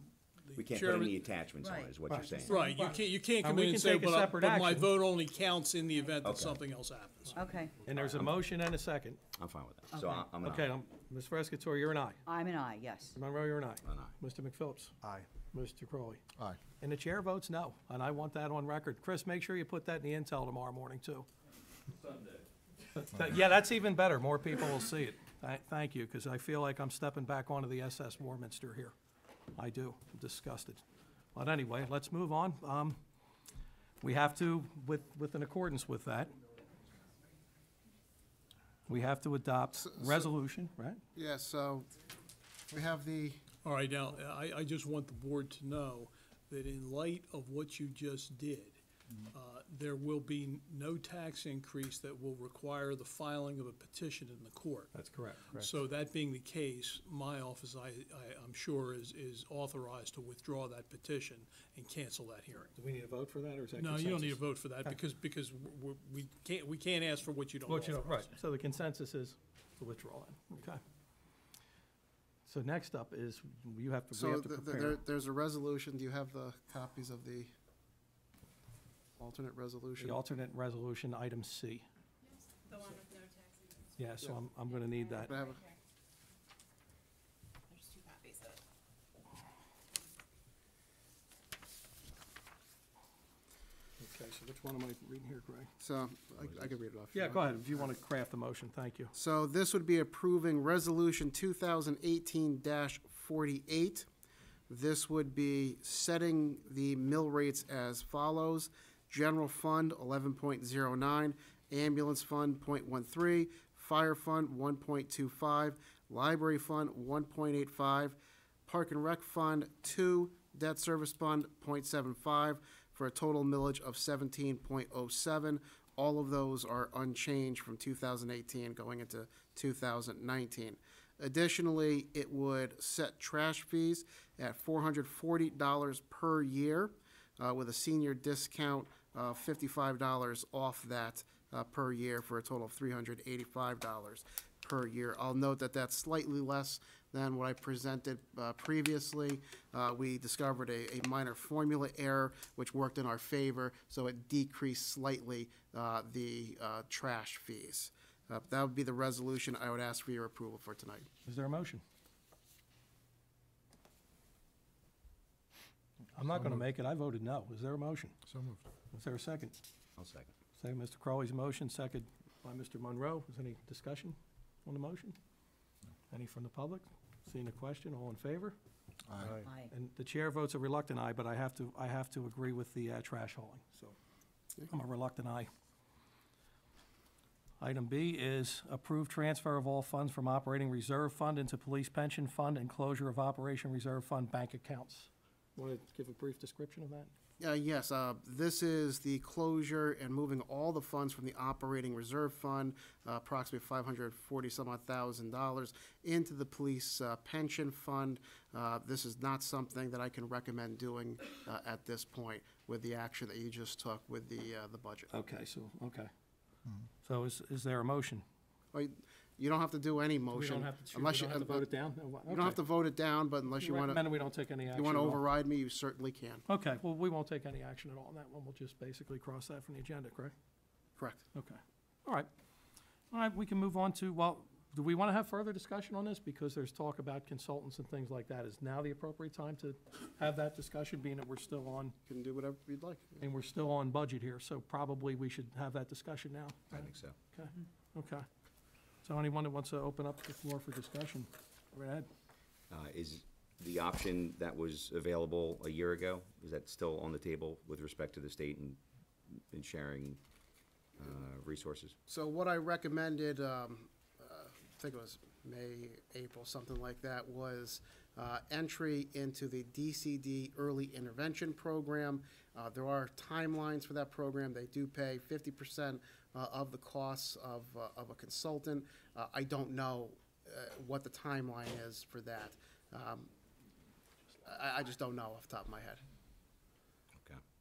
the We can't put chairman- any attachments on it, is what you're Right. saying. Right, you can't, you can't And come we in and can say, take a but, I- separate but my action. vote only counts in the event that Okay. something else happens. Okay, And there's a motion and a second. I'm fine with that. So I- I'm an Okay, aye. um, Ms. Frescatore, you're an aye. I'm an aye, yes. Mr. Monroe, you're an aye. An aye. Mr. McPhillips. Aye. Mr. Crowley. Aye. And the chair votes no, and I want that on record. Chris, make sure you put that in the intel tomorrow morning, too. Sunday. Yeah, that's even better. More people will see it. Tha- Thank you, because I feel like I'm stepping back onto the SS Warminster here. I do. I'm disgusted. But anyway, let's move on. Um, We have to, with, with in accordance with that, we have to adopt resolution, right? Yeah, so we have the, All right, now, I, I just want the board to know that in light of what you just did, Mm-hmm. uh, there will be no tax increase that will require the filing of a petition in the court. That's correct. So that being the case, my office, I, I, I'm sure is, is authorized to withdraw that petition and cancel that hearing. Do we need a vote for that, or is that No, you don't need to consensus? vote for that because, because we, we can't, we can't ask for what you don't Vote you don't- authorize. right. So the consensus is to withdraw it, okay. So next up is, you have to, we so have to th- th- prepare. there, there's a resolution, do you have the copies of the alternate resolution? The alternate resolution, item C. The one with no taxes. Yeah, so I'm, I'm gonna need that. Could I have a- There's two copies of it. Okay, so which one am I reading here, Greg? So, I- I can read it off. if you Yeah, want. go ahead, if you wanna craft the motion, thank you. So this would be approving Resolution 2018-48. This would be setting the mill rates as follows. General Fund, 11.09, Ambulance Fund, .13, Fire Fund, 1.25, Library Fund, 1.85, Park and Rec Fund, 2, Debt Service Fund, .75, for a total millage of 17.07. All of those are unchanged from 2018 going into 2019. Additionally, it would set trash fees at $440 per year, uh, with a senior discount of $55 off that uh, per year for a total of $385 per year. I'll note that that's slightly less than what I presented uh, previously. Uh, We discovered a a minor formula error, which worked in our favor, so it decreased slightly uh, the uh, trash fees. Uh, That would be the resolution I would ask for your approval for tonight. Is there a motion? I'm not gonna make it, I voted no. Is there a motion? So moved. Is there a second? I'll second. Second, Mr. Crowley's motion, second by Mr. Monroe. Is any discussion on the motion? Any from the public? Seeing the question, all in favor? Aye. And the chair votes a reluctant aye, but I have to, I have to agree with the uh, trash hauling, so I'm a reluctant aye. Item B is approve transfer of all funds from operating reserve fund into police pension fund and closure of operation reserve fund bank accounts. Want to give a brief description of that? Uh, Yes, uh, this is the closure and moving all the funds from the operating reserve fund, uh, approximately five hundred forty some odd thousand dollars, into the police uh, pension fund. Uh, This is not something that I can recommend doing uh, at this point with the action that you just took with the, uh, the budget. Okay, so, okay. So is, is there a motion? Well, Oh, you- You don't have to do any We motion. don't have to, we unless uh, don't have to vote it down? You don't have to vote it down, but unless you want Recommend to, we don't take any action you want at to all. override me, you certainly can. Okay, well, we won't take any action at all on that one. We'll just basically cross that from the agenda, correct? Correct. Okay, all right. All right, we can move on to, well, do we want to have further discussion on this? Because there's talk about consultants and things like that. Is now the appropriate time to have that discussion, being that we're still on, You can do whatever you'd like. and we're still on budget here, so probably we should have that discussion now. I think so. Okay, okay. So anyone that wants to open up the floor for discussion, go ahead. Uh, Is the option that was available a year ago, is that still on the table with respect to the state and, and sharing uh, resources? So what I recommended, um, uh, I think it was May, April, something like that, was, uh, entry into the DCD Early Intervention Program. Uh, there are timelines for that program. They do pay fifty percent, uh, of the costs of, uh, of a consultant. Uh, I don't know, uh, what the timeline is for that. Um, I, I just don't know off the top of my head. Okay.